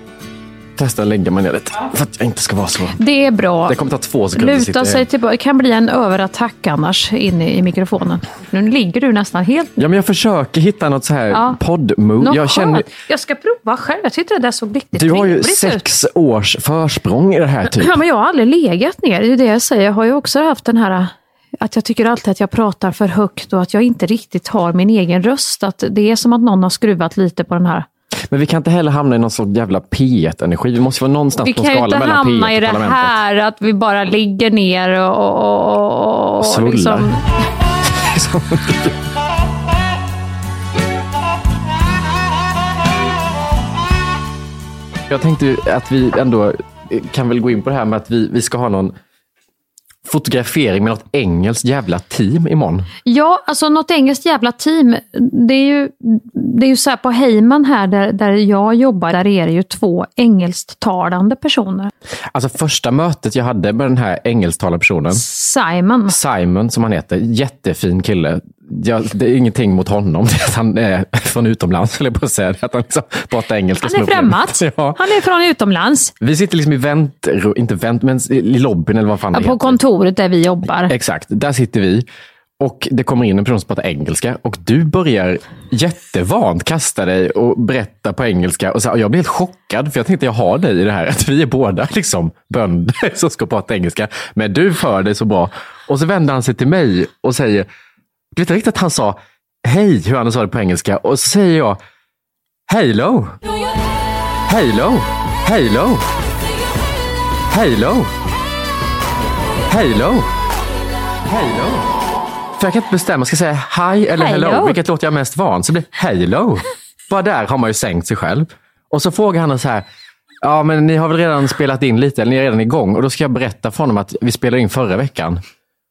Testa lägga mig ner lite för att jag inte ska vara så. Det är bra. Det kommer ta två sekunder. att sitta- Luta sig tillbaka. Det kan bli en överattack annars inne i mikrofonen. Nu ligger du nästan helt... Ja, men jag försöker hitta något så här Ja. podd-move. Något Jag känner, skönt. jag ska prova själv. Jag tyckte det där såg riktigt du har ju trevligt ut. sex års försprång i det här typ. Ja, men jag har aldrig legat ner. Det är ju det jag säger. Jag har ju också haft den här att jag tycker alltid att jag pratar för högt och att jag inte riktigt har min egen röst. Att det är som att någon har skruvat lite på den här. Men vi kan inte heller hamna i någon sorts jävla P1-energi. Vi måste vara någonstans Vi på kan ju inte skalan mellan hamna P1 i och det parlamentet. här att vi bara ligger ner och... och, och, liksom- och Svullar. Jag tänkte ju att vi ändå kan väl gå in på det här med att vi, vi ska ha någon fotografering med något engelskt jävla team imorgon. Ja, alltså något engelskt jävla team. Det är ju, det är ju så här på Heyman här där, där jag jobbar, där är det ju två engelsktalande personer. Alltså första mötet jag hade med den här engelsktalande personen, Simon. Simon som han heter, jättefin kille. Jag, det är ingenting mot honom, det är att han är från utomlands, skulle jag på att säga. Att han liksom pratar engelska. Han är som upplägg. främmat. Ja. Han är från utomlands. Vi sitter liksom i vänt, inte vänt, men i lobbyn eller vad fan det På heter. kontoret där vi jobbar. Exakt, där sitter vi. Och det kommer in en person som pratar engelska och du börjar jättevant kasta dig och berätta på engelska. Och så, och jag blir helt chockad, för jag tänkte jag har dig i det här. Att vi är båda liksom bönder som ska prata engelska. Men du för dig så bra. Och så vänder han sig till mig och säger, du vet riktigt att han sa hej, hur han sa det på engelska. Och så säger jag, hello, hello, hello, hello, hello. Hello. För jag kan inte bestämma, ska jag säga hi eller hello? Hello. Vilket låter jag mest van? Så det blir hello. Bara där har man ju sänkt sig själv. Och så frågar han så här, ja men ni har väl redan spelat in lite, eller ni är redan igång. Och då ska jag berätta för honom att vi spelade in förra veckan.